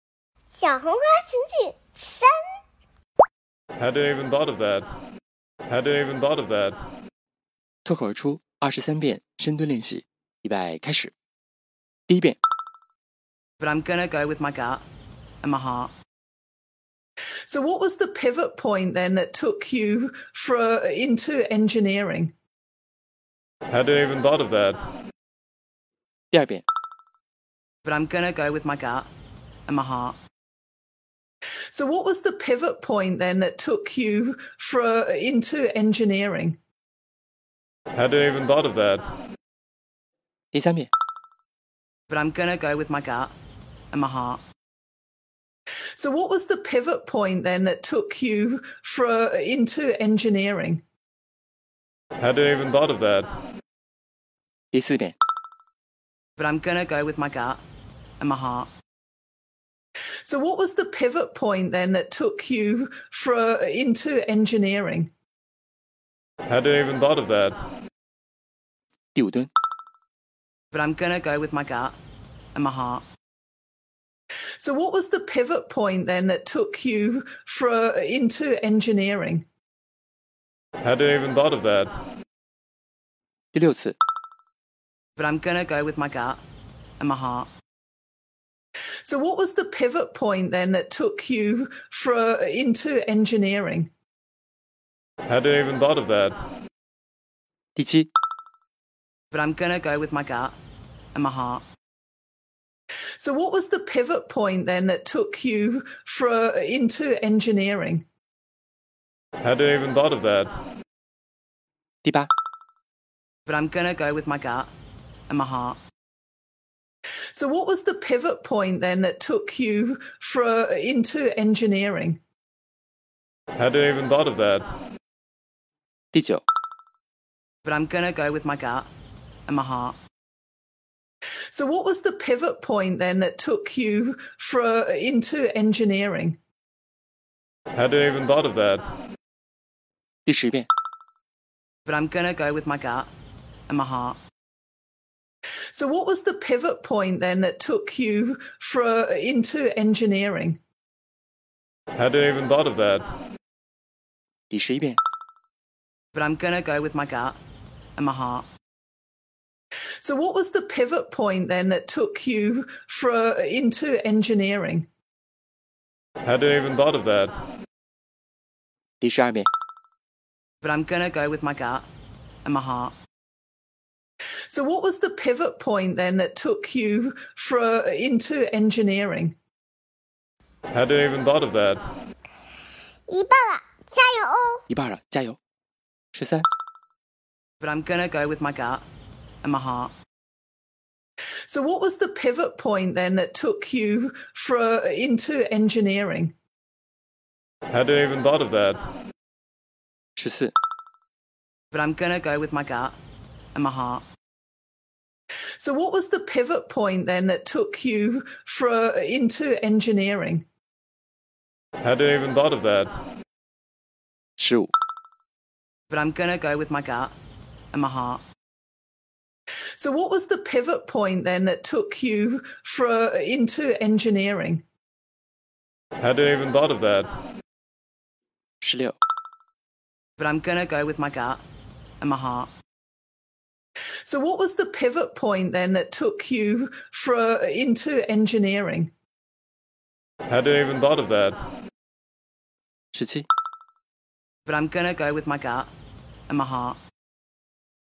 小红花词句三， Hadn't even thought of that. Hadn't even thought of that. 脱口而出二十三遍深蹲练习，预备开始。第一遍， But I'm gonna go with my gut and my heart. So, what was the pivot point then that took you for into engineering? Hadn't even thought of that. 第二遍， But I'm gonna go with my gut and my heart. So, what was the pivot point then that took you for into engineering? Hadn't even thought of that. 第三遍， But I'm gonna go with my gut and my heart. So, what was the pivot point then that took you for into engineering? Hadn't even thought of that. 第四遍， But I'm gonna go with my gut and my heart. So, what was the pivot point then that took you for into engineering? Hadn't even thought of that. 第五蹲， But I'm gonna go with my gut and my heart. So, what was the pivot point then that took you for into engineering? Hadn't even thought of that. 第六次， But I'm gonna go with my gut and my heart. So, what was the pivot point then that took you for into engineering? Hadn't even thought of that. 第七， But I'm gonna go with my gut and my heart. So, what was the pivot point then that took you for into engineering? Hadn't even thought of that. 第八， But I'm gonna go with my gut and my heart. So, what was the pivot point then that took you for into engineering? Hadn't even thought of that. 第九， But I'm gonna go with my gut and my heart. So, what was the pivot point then that took you for into engineering? Hadn't even thought of that. 第十遍， But I'm gonna go with my gut and my heart. So, what was the pivot point then that took you for into engineering? Hadn't even thought of that. 第十一遍， But I'm gonna go with my gut and my heart. So, what was the pivot point then that took you for into engineering? Hadn't even thought of that. 第十二遍， But I'm gonna go with my gut and my heart. So, what was the pivot point then that took you for into engineering? Hadn't even thought of that. 一半了，加油哦！一半了，加油！十三、 But I'm gonna go with my gut and my heart. So, what was the pivot point then that took you for into engineering? Hadn't even thought of that. 十四、 but I'm going to go with my gut and my heart. So, what was the pivot point then that took you for, into engineering? Hadn't even thought of that. 十五、 But I'm going to go with my gut and my heart. So, what was the pivot point then that took you for, into engineering? Hadn't even thought of that. 十六、 But I'm going to go with my gut and my heart. So, what was the pivot point then that took you for, into engineering? Hadn't even thought of that. 十七、 But I'm going to go with my gut and my heart.